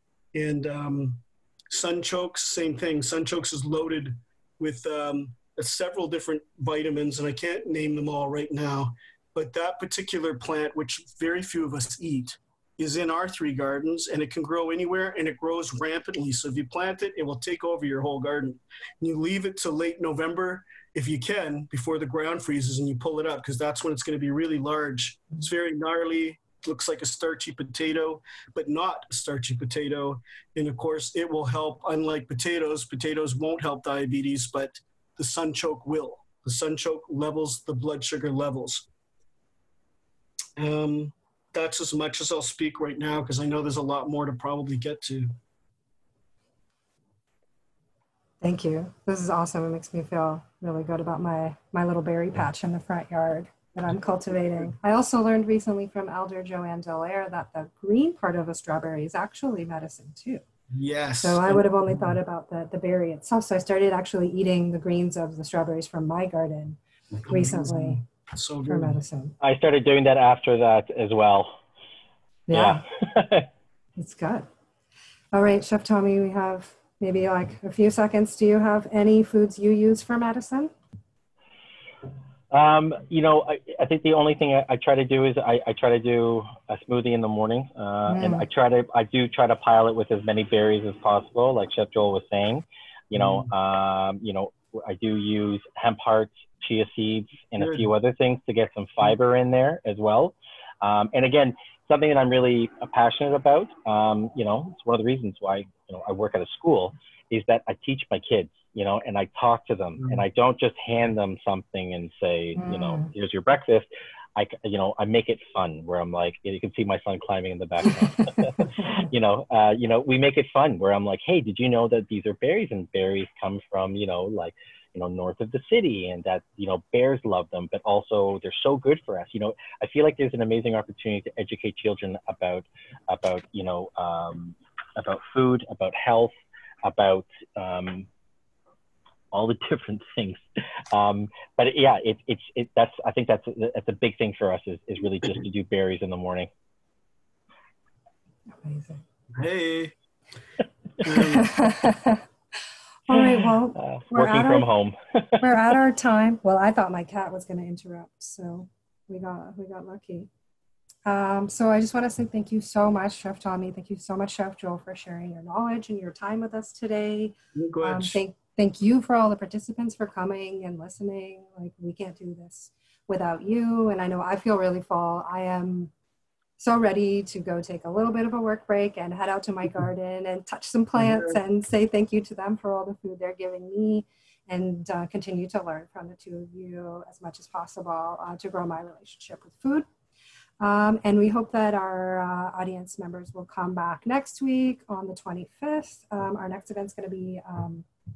And um, sunchokes, same thing. Sunchokes is loaded with um, several different vitamins, and I can't name them all right now. But that particular plant, which very few of us eat, is in our three gardens, and it can grow anywhere, and it grows rampantly. So if you plant it, it will take over your whole garden. And you leave it to late November, if you can, before the ground freezes and you pull it up, because that's when it's going to be really large. It's very gnarly, looks like a starchy potato, but not a starchy potato. And of course, it will help, unlike potatoes, potatoes won't help diabetes, but the sunchoke will. The sunchoke levels the blood sugar levels. Um, that's as much as I'll speak right now because I know there's a lot more to probably get to. Thank you. This is awesome. It makes me feel really good about my my little berry patch in the front yard that I'm cultivating. I also learned recently from Elder Joanne Dallaire that the green part of a strawberry is actually medicine too. Yes. So I would have only thought about the, the berry itself. So I started actually eating the greens of the strawberries from my garden recently So for medicine. I started doing that after that as well. Yeah, Yeah. it's good. All right, Chef Tommy, we have maybe like a few seconds. Do you have any foods you use for medicine? Um, you know, I, I think the only thing I, I try to do is I, I try to do a smoothie in the morning, uh, and Mm. I try to I do try to pile it with as many berries as possible, like Chef Johl was saying. You know, um, you know, I do use hemp hearts, chia seeds, and a few other things to get some fiber in there as well. Um, and again, something that I'm really passionate about. Um, you know, it's one of the reasons why you know I work at a school is that I teach my kids. You know, and I talk to them, Mm. and I don't just hand them something and say, you know, Mm. here's your breakfast. I, you know, I make it fun where I'm like, you can see my son climbing in the background. you know, uh, you know, we make it fun where I'm like, hey, did you know that these are berries and berries come from, you know, like, you know, north of the city and that, you know, bears love them, but also they're so good for us. You know, I feel like there's an amazing opportunity to educate children about, about, you know, um, about food, about health, about, um, all the different things. Um, but yeah, it, it's, it, that's, I think that's, that's a big thing for us is, is really just to do berries in the morning. Amazing. Hey. All right, well, Uh, We're working from our- home. we're at our time. Well, I thought my cat was going to interrupt, so we got we got lucky. Um, so I just want to say thank you so much, Chef Tommy. Thank you so much, Chef Johl, for sharing your knowledge and your time with us today. Um, thank thank you for all the participants for coming and listening. Like we can't do this without you. And I know I feel really full. I am so ready to go take a little bit of a work break and head out to my garden and touch some plants and say thank you to them for all the food they're giving me and uh, continue to learn from the two of you as much as possible uh, to grow my relationship with food. Um, and we hope that our uh, audience members will come back next week on the 25th. Um, our next event is going to be um,